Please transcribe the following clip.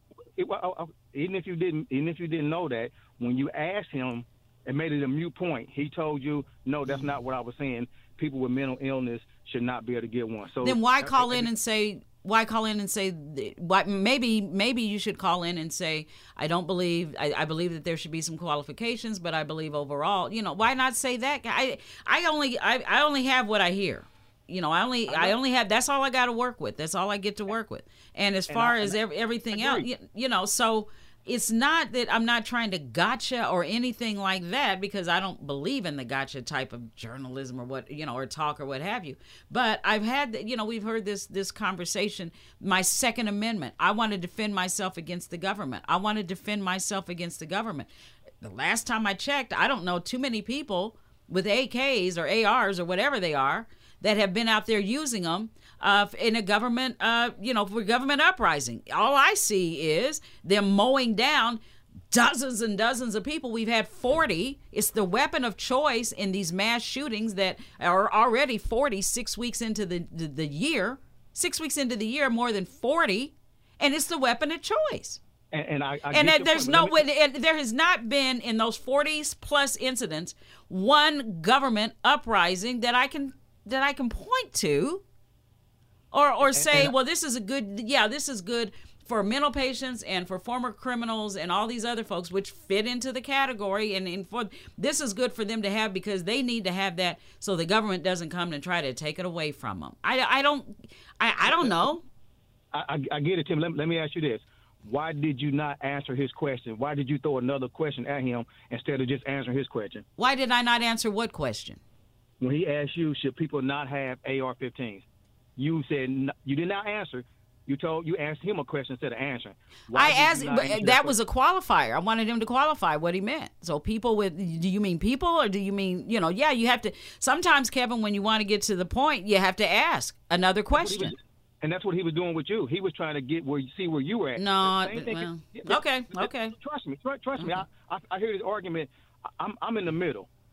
It, well, oh, oh, even if you didn't, even if you didn't know that, when you asked him and made it a mute point, he told you, "No, that's mm-hmm. not what I was saying. People with mental illness should not be able to get one." So then, why call in and say why call in and say why maybe maybe you should call in and say i don't believe I, I, believe that there should be some qualifications but i believe overall you know why not say that i i only i, I only have what i hear. You know i only i, I only have that's all i got to work with. That's all i get to work with. And as far I, as every, everything else you, you, know so it's not that I'm not trying to gotcha or anything like that because I don't believe in the gotcha type of journalism or what you know or talk or what have you. But I've had you know we've heard this this conversation. My Second Amendment. I want to defend myself against the government. I want to defend myself against the government. The last time I checked, I don't know too many people with AKs or ARs or whatever they are that have been out there using them uh, in a government, uh, you know, for government uprising. All I see is them mowing down dozens and dozens of people. We've had 40. It's the weapon of choice in these mass shootings that are already 40, six weeks into the, the, the year. Six weeks into the year, more than 40. And it's the weapon of choice. And, and I, I and get there's no but let me- way, there has not been in those 40s plus incidents one government uprising that I can that I can point to, or or say, well, this is a good, yeah, this is good for mental patients and for former criminals and all these other folks, which fit into the category, and, and for this is good for them to have because they need to have that so the government doesn't come and try to take it away from them. I, I don't I, I don't know. I, I, I get it, Tim. Let, let me ask you this. Why did you not answer his question? Why did you throw another question at him instead of just answering his question? Why did I not answer what question? When he asked you, should people not have AR-15s? You said n- you did not answer. You told you asked him a question instead of answering. Why I asked, but answer that was a qualifier. I wanted him to qualify what he meant. So people with, do you mean people or do you mean, you know, yeah, you have to, sometimes, Kevin, when you want to get to the point, you have to ask another That's what he question. was- and that's what he was doing with you. He was trying to get where you see where you were at. No, well, okay, okay. Trust me, trust, trust me. I, I I hear this argument. I'm I'm in the middle.